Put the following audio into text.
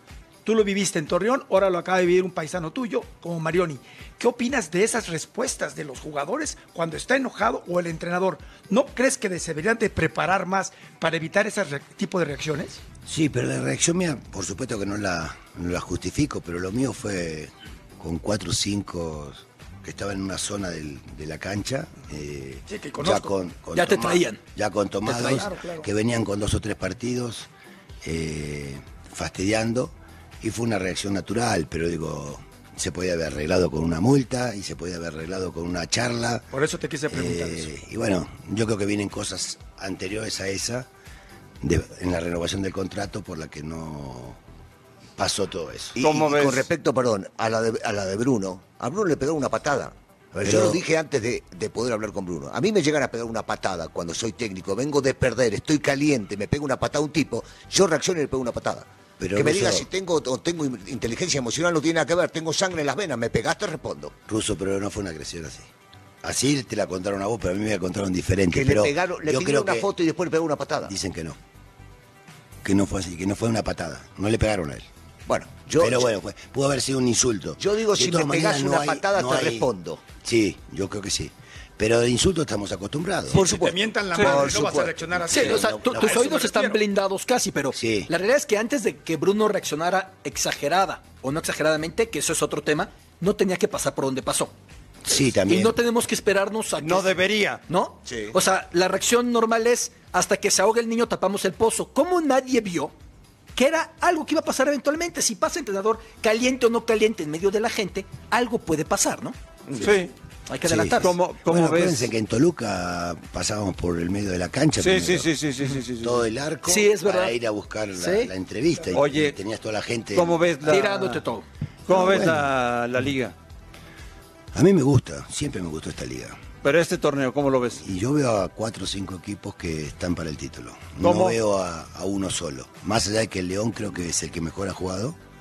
Tú lo viviste en Torreón, ahora lo acaba de vivir un paisano tuyo como Marioni. ¿Qué opinas de esas respuestas de los jugadores cuando está enojado o el entrenador? ¿No crees que se deberían de preparar más para evitar ese re- tipo de reacciones? Sí, pero la reacción mía, por supuesto que no la, no la justifico, pero lo mío fue con cuatro o cinco que estaba en una zona del- de la cancha. eh, Sí, que conozco. Ya te toma- traían. Ya con tomados, traían. Claro, claro. que venían con dos o tres partidos eh, fastidiando. Y fue una reacción natural, pero digo, se podía haber arreglado con una multa y se podía haber arreglado con una charla. Por eso te quise preguntar Eh, eso. Y bueno, yo creo que vienen cosas anteriores a esa, de- en la renovación del contrato, por la que no pasó todo eso. Y, y con respecto, perdón, a la, de, a la de Bruno, a Bruno le pegó una patada. A ver, Pero- yo lo dije antes de, de poder hablar con Bruno. A mí me llegan a pegar una patada cuando soy técnico, vengo de perder, estoy caliente, me pega una patada un tipo, yo reacciono y le pego una patada. Pero que me eso- diga si tengo o tengo in- inteligencia emocional no tiene nada que ver, tengo sangre en las venas, me pegaste, respondo. Ruso, pero no fue una agresión así. Así te la contaron a vos, pero a mí me la contaron diferente. Que le pero pegaron, le yo pidieron creo una que foto y después le pegó una patada. Dicen que no. Que no fue así, que no fue una patada. No le pegaron a él. Bueno, yo- Pero yo- bueno, fue- pudo haber sido un insulto. Yo digo, De si todas me pegas maneras, una hay- patada, no te hay- respondo. Sí, yo creo que sí. Pero de insulto estamos acostumbrados. Por supuesto. Te mientan la Sí, madre, por no vas a supuesto. reaccionar así. Sí, o sea, no, tu- no, tus eso me oídos están blindados casi, pero la realidad es que antes de que Bruno reaccionara exagerada o no exageradamente, que eso es otro tema, no tenía que pasar por donde pasó. Sí, también. Y no tenemos que esperarnos a que... No debería. ¿No? O sea, la reacción normal es hasta que se ahoga el niño tapamos el pozo. ¿Cómo nadie vio que era algo que iba a pasar eventualmente? Si pasa entrenador caliente o no caliente en medio de la gente, algo puede pasar, ¿no? Sí. Hay que adelantar. ¿Cómo, cómo Bueno, ves? acuérdense que en Toluca pasábamos por el medio de la cancha. Sí, primero. sí, sí, sí, sí, sí, sí. Todo el arco Sí, es verdad. para ir a buscar la, Sí. la entrevista. Y Oye, tenías toda la gente. ¿Cómo ves la, Tirándote todo. ¿Cómo No, ves bueno. la, la liga? A mí me gusta, siempre me gustó esta liga. Pero este torneo, ¿cómo lo ves? Y yo veo a cuatro o cinco equipos que están para el título. ¿Cómo? No veo a, a uno solo. Más allá de que el León creo que es el que mejor ha jugado